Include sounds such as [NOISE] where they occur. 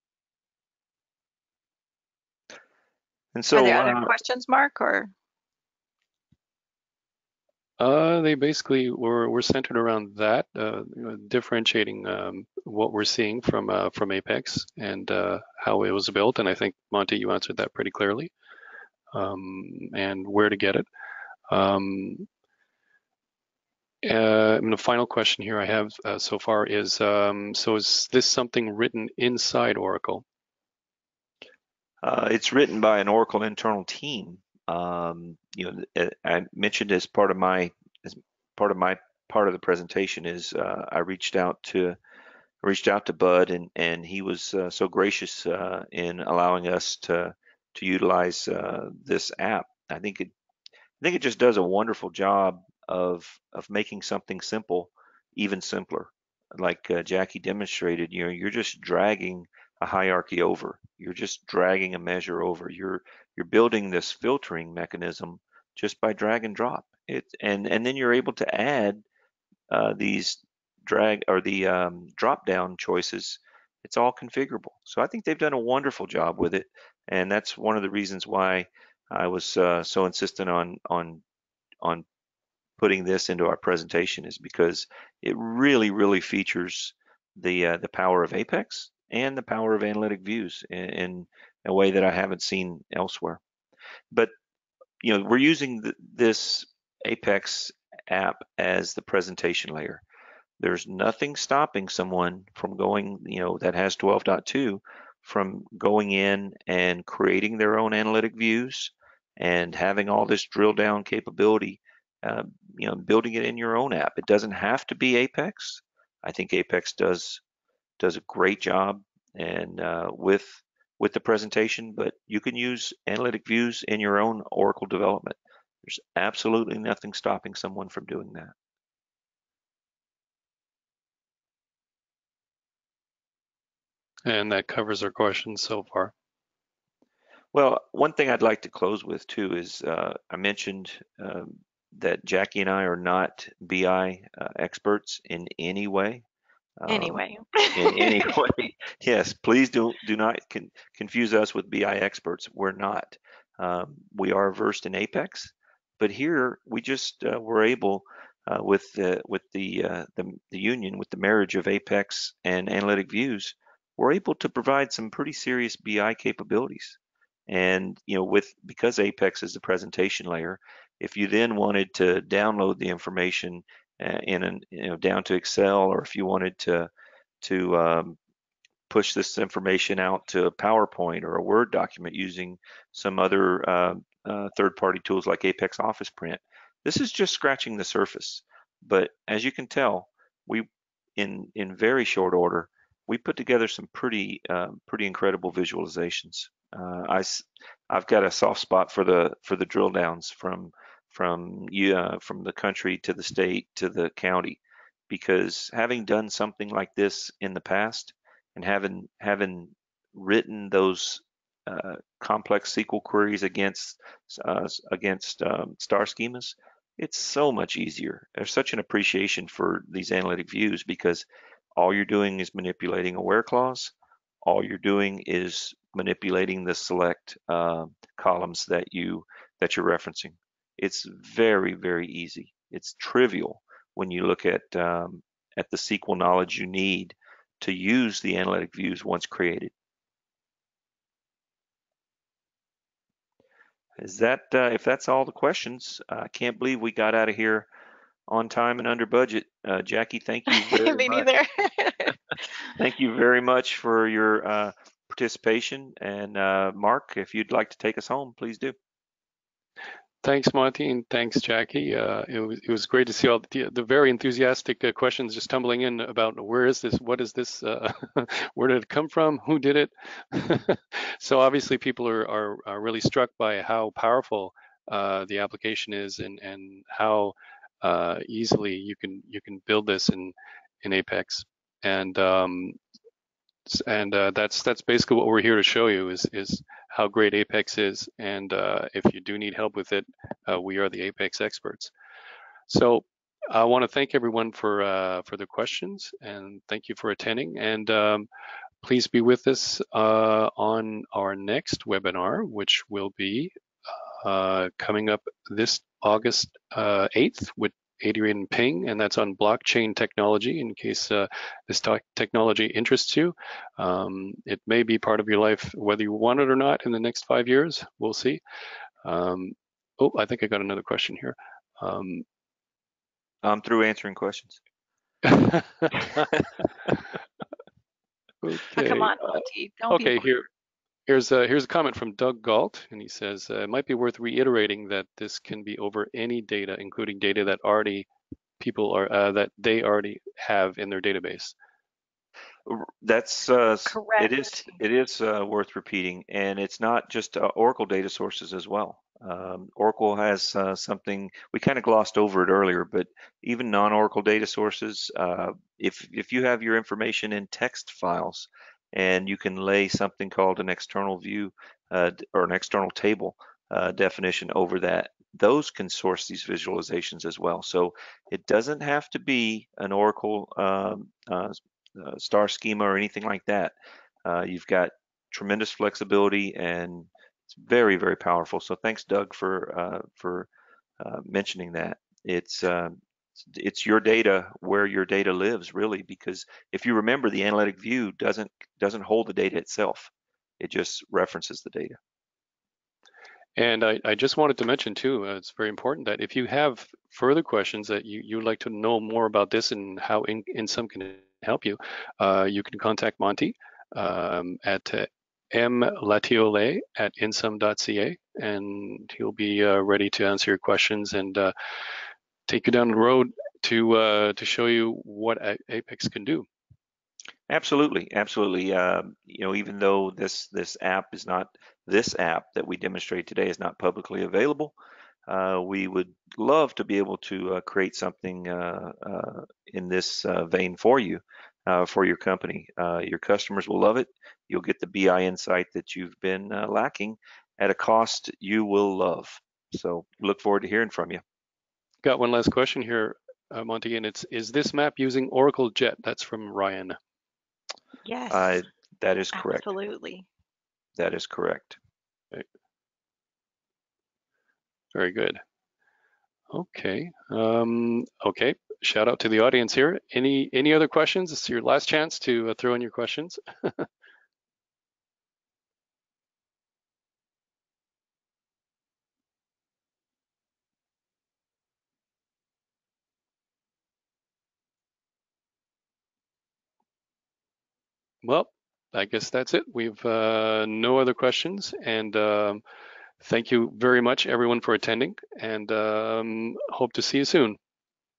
And so are there other uh, questions, Mark, or Uh, they basically were were centered around that, uh, you know, differentiating um, what we're seeing from uh, from Apex and uh, how it was built. And I think Monty, you answered that pretty clearly, um, and where to get it. Um, uh, and the final question here I have uh, so far is: um, so is this something written inside Oracle? Uh, it's written by an Oracle internal team. Um, you know, uh, I mentioned as part of my as part of my part of the presentation is uh, I reached out to reached out to Bud and and he was uh, so gracious uh, in allowing us to to utilize uh, this app. I think it I think it just does a wonderful job of of making something simple even simpler. Like uh, Jackie demonstrated, you know, you're just dragging a hierarchy over. You're just dragging a measure over. You're you're building this filtering mechanism just by drag and drop. It and and then you're able to add uh, these drag or the um, drop down choices. It's all configurable. So I think they've done a wonderful job with it, and that's one of the reasons why I was uh, so insistent on on on putting this into our presentation is because it really, really features the uh, the power of Apex and the power of analytic views in, in, a way that I haven't seen elsewhere. But you know, we're using the, this Apex app as the presentation layer. There's nothing stopping someone from going, you know, that has 12.2 from going in and creating their own analytic views and having all this drill down capability, uh, you know, building it in your own app. It doesn't have to be Apex. I think Apex does does a great job and uh, with with the presentation, but you can use analytic views in your own Oracle development. There's absolutely nothing stopping someone from doing that. And that covers our questions so far. Well, one thing I'd like to close with too is uh, I mentioned um, that Jackie and I are not BI uh, experts in any way. Um, anyway. in [LAUGHS] [LAUGHS] yes. Please do do not con confuse us with BI experts. We're not. Um, we are versed in Apex, but here we just uh, were able uh, with the with the, uh, the the union with the marriage of Apex and analytic views we're able to provide some pretty serious BI capabilities. And you know, with because Apex is the presentation layer, if you then wanted to download the information uh, in an you know down to Excel, or if you wanted to to um, push this information out to a PowerPoint or a Word document using some other uh, uh, third-party tools like Apex Office Print, this is just scratching the surface. But as you can tell, we in in very short order we put together some pretty uh, pretty incredible visualizations. Uh, I I've got a soft spot for the for the drill downs from from uh, from the country to the state to the county because having done something like this in the past and having having written those uh, complex SQL queries against uh, against um, star schemas, it's so much easier. There's such an appreciation for these analytic views because all you're doing is manipulating a where clause. All you're doing is manipulating the select uh, columns that you that you're referencing. It's very very easy. It's trivial when you look at um, at the SQL knowledge you need to use the analytic views once created. Is that uh, if that's all the questions? I can't believe we got out of here on time and under budget. Uh, Jackie, thank you [LAUGHS] very Me much. neither. [LAUGHS] thank you very much for your uh, participation. And uh, Mark, if you'd like to take us home, please do. Thanks, Monty, and thanks, Jackie. Uh, it was it was great to see all the, the very enthusiastic uh, questions just tumbling in about where is this, what is this, uh, [LAUGHS] where did it come from, who did it. [LAUGHS] so obviously, people are, are, are really struck by how powerful uh, the application is and and how uh, easily you can you can build this in in Apex, and um, and uh, that's that's basically what we're here to show you is is how great Apex is, and uh, if you do need help with it, uh, we are the Apex experts. So I want to thank everyone for uh, for the questions, and thank you for attending. And um, please be with us uh, on our next webinar, which will be uh, coming up this August uh, 8th with Adrian Png, and that's on blockchain technology in case uh, this technology interests you. Um, it may be part of your life, whether you want it or not, in the next five years. We'll see. Um, oh, I think I got another question here. Um, I'm through answering questions. okay. [LAUGHS] Oh, come on, Monty. Don't okay, here. Here's a, here's a comment from Doug Gault, and he says, uh, it might be worth reiterating that this can be over any data, including data that already people are, uh, that they already have in their database. That's uh, correct. It is it is uh, worth repeating, and it's not just uh, Oracle data sources as well. Um, Oracle has uh, something we kind of glossed over it earlier, but even non-Oracle data sources, uh, if if you have your information in text files, and you can lay something called an external view uh, or an external table uh, definition over that. Those can source these visualizations as well. So it doesn't have to be an Oracle um, uh, uh star schema or anything like that. Uh, you've got tremendous flexibility and it's very, very powerful. So thanks, Doug, for uh, for mentioning that. it's uh, it's your data where your data lives really because if you remember the analytic view doesn't doesn't hold the data itself. It just references the data. And I, I just wanted to mention too, uh, it's very important that if you have further questions that you, you'd like to know more about this and how in, Insum can help you, uh, you can contact Monty um, at uh, mlatiole at insum.ca and he'll be uh, ready to answer your questions and uh, take you down the road to uh, to show you what Apex can do. Absolutely, absolutely. Uh, you know, even though this this app is not this app that we demonstrate today is not publicly available, uh, we would love to be able to uh, create something uh, uh, in this vein for you, for your company. your customers will love it. You'll get the BI insight that you've been lacking at a cost you will love. So look forward to hearing from you. Got one last question here, uh, Monty, and it's, is this map using Oracle Jet? That's from Ryan. Yes. Uh, that is correct. Absolutely. That is correct. Okay. Very good. Okay. Um, okay. Shout out to the audience here. Any any other questions? This is your last chance to uh, throw in your questions. [LAUGHS] Well, I guess that's it. We've uh, no other questions, and um, thank you very much, everyone, for attending, and um, hope to see you soon.